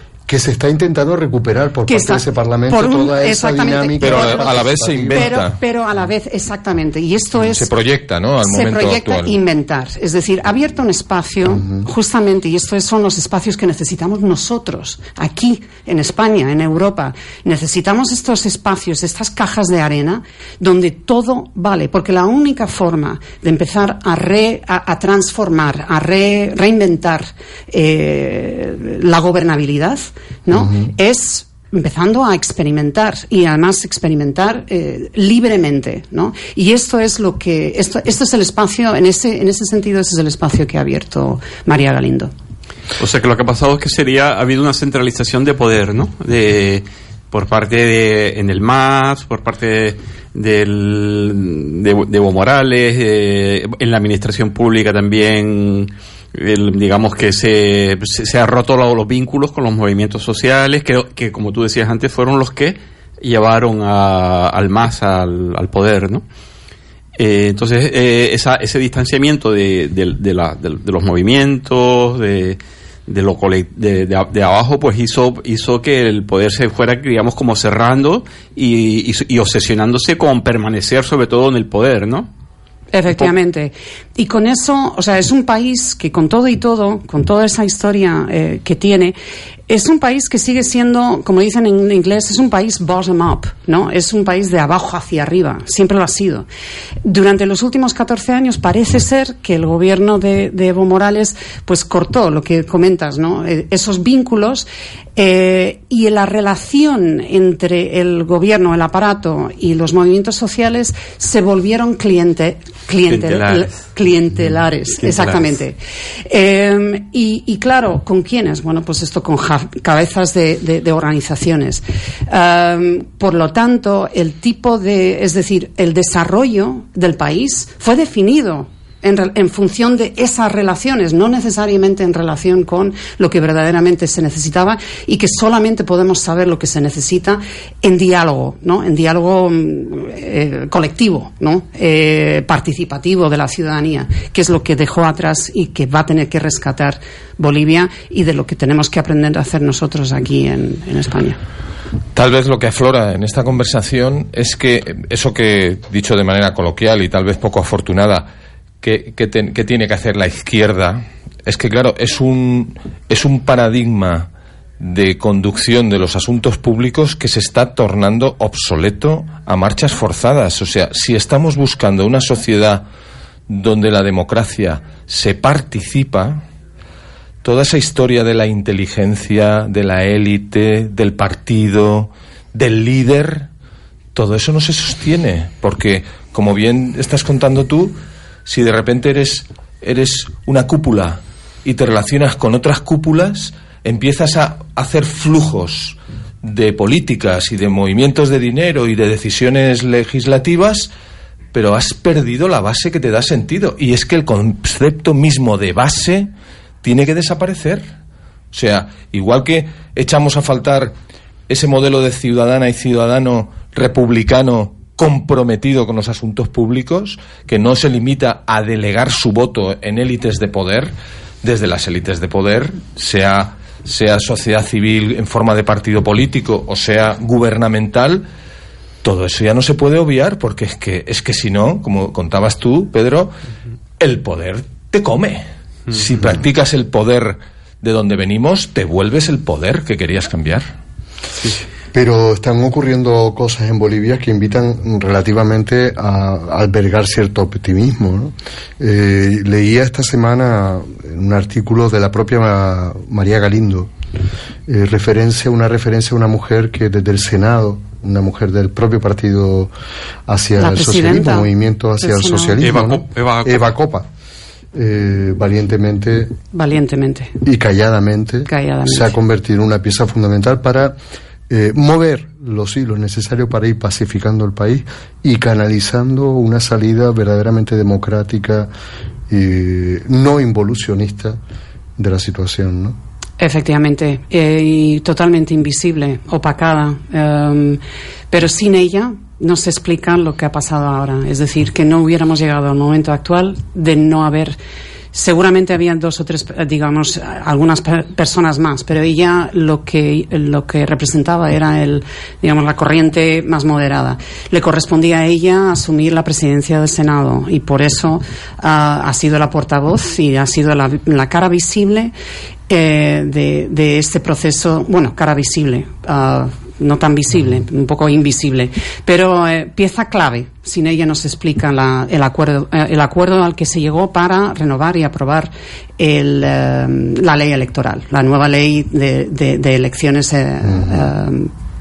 que se está intentando recuperar por parte está, de ese Parlamento un, toda esa dinámica. Pero a, a, la vez se inventa. Pero, pero, a la vez, exactamente. Y esto es. Se proyecta, ¿no? Al se momento proyecta actual. inventar. Es decir, ha abierto un espacio, uh -huh. justamente, y estos son los espacios que necesitamos nosotros, aquí, en España, en Europa. Necesitamos estos espacios, estas cajas de arena, donde todo vale. Porque la única forma de empezar a, re, a, a transformar, a re, reinventar eh, la gobernabilidad, ¿no? Uh -huh. Es empezando a experimentar y además experimentar eh, libremente, ¿no? Y esto es lo que esto, esto es el espacio en ese en ese sentido ese es el espacio que ha abierto María Galindo. O sea que lo que ha pasado es que sería ha habido una centralización de poder, ¿no? De por parte de en el MAS, por parte del, de, de Evo Morales, eh, en la administración pública también el, digamos que se, se, se ha roto los, los, vínculos con los movimientos sociales, que, que, como tú decías antes, fueron los que llevaron a, al MAS al, al poder, ¿no? Eh, entonces, eh, esa, ese distanciamiento de, de, la, de los movimientos, de, lo de, abajo pues hizo hizo que el poder se fuera digamos como cerrando y, y, y, obsesionándose con permanecer sobre todo en el poder no Efectivamente. Y con eso, o sea, es un país que con todo y todo, con toda esa historia eh, que tiene, es un país que sigue siendo, como dicen en inglés, es un país bottom up, ¿no? Es un país de abajo hacia arriba, siempre lo ha sido. Durante los últimos 14 años parece ser que el gobierno de, de Evo Morales pues cortó lo que comentas, ¿no? Eh, esos vínculos eh, y la relación entre el gobierno, el aparato y los movimientos sociales se volvieron cliente, cliente, clientelares. clientelares, exactamente. Eh, y, y, claro, ¿con quiénes? Bueno, pues esto con cabezas de, organizaciones. Por lo tanto, el tipo de, es decir, el desarrollo del país fue definido en, en función de esas relaciones, no necesariamente en relación con lo que verdaderamente se necesitaba y que solamente podemos saber lo que se necesita en diálogo, ¿no? En diálogo mm, eh, colectivo, ¿no? Eh, participativo de la ciudadanía, que es lo que dejó atrás y que va a tener que rescatar Bolivia y de lo que tenemos que aprender a hacer nosotros aquí en, en España. Tal vez lo que aflora en esta conversación es que eso que, dicho de manera coloquial y tal vez poco afortunada, que, que tiene que hacer la izquierda, es que, claro, es un, es un paradigma de conducción de los asuntos públicos que se está tornando obsoleto a marchas forzadas. O sea, si estamos buscando una sociedad donde la democracia se participa, toda esa historia de la inteligencia, de la élite, del partido, del líder, todo eso no se sostiene, porque como bien estás contando tú, si de repente eres eres una cúpula y te relacionas con otras cúpulas, empiezas a hacer flujos de políticas y de movimientos de dinero y de decisiones legislativas, pero has perdido la base que te da sentido. Y es que el concepto mismo de base tiene que desaparecer. O sea, igual que echamos a faltar ese modelo de ciudadana y ciudadano republicano comprometido con los asuntos públicos, que no se limita a delegar su voto en élites de poder, desde las élites de poder, sea, sea sociedad civil en forma de partido político o sea gubernamental, todo eso ya no se puede obviar porque es que es que si no, como contabas tú, Pedro, el poder te come. Si practicas el poder de donde venimos, te vuelves el poder que querías cambiar. Pero están ocurriendo cosas en Bolivia que invitan relativamente a, a albergar cierto optimismo. ¿no? Eh, leía esta semana un artículo de la propia Ma- María Galindo, eh, referencia, una referencia a una mujer que desde el Senado, una mujer del propio partido hacia el socialismo, movimiento hacia el socialismo, Eva ¿no? Cop- Eva Copa. Eva Copa, eh, valientemente Valientemente. y calladamente, Calladamente. se ha convertido en una pieza fundamental para eh, mover los hilos necesarios para ir pacificando el país y canalizando una salida verdaderamente democrática y no involucionista de la situación, ¿no? Efectivamente, eh, y totalmente invisible, opacada. em, pero sin ella no se explica lo que ha pasado ahora. Es decir, que no hubiéramos llegado al momento actual de no haber. Seguramente había dos o tres, eh, digamos, algunas per- personas más, pero ella lo que lo que representaba era el, digamos, la corriente más moderada. Le correspondía a ella asumir la presidencia del Senado y por eso ah, ha sido la portavoz y ha sido la, la cara visible eh, de, de este proceso, bueno, cara visible, ah, no tan visible, un poco invisible, pero eh, pieza clave. Sin ella no se explica la- el, acuerdo, eh, el acuerdo al que se llegó para renovar y aprobar el, eh, la ley electoral, la nueva ley de, de- de elecciones.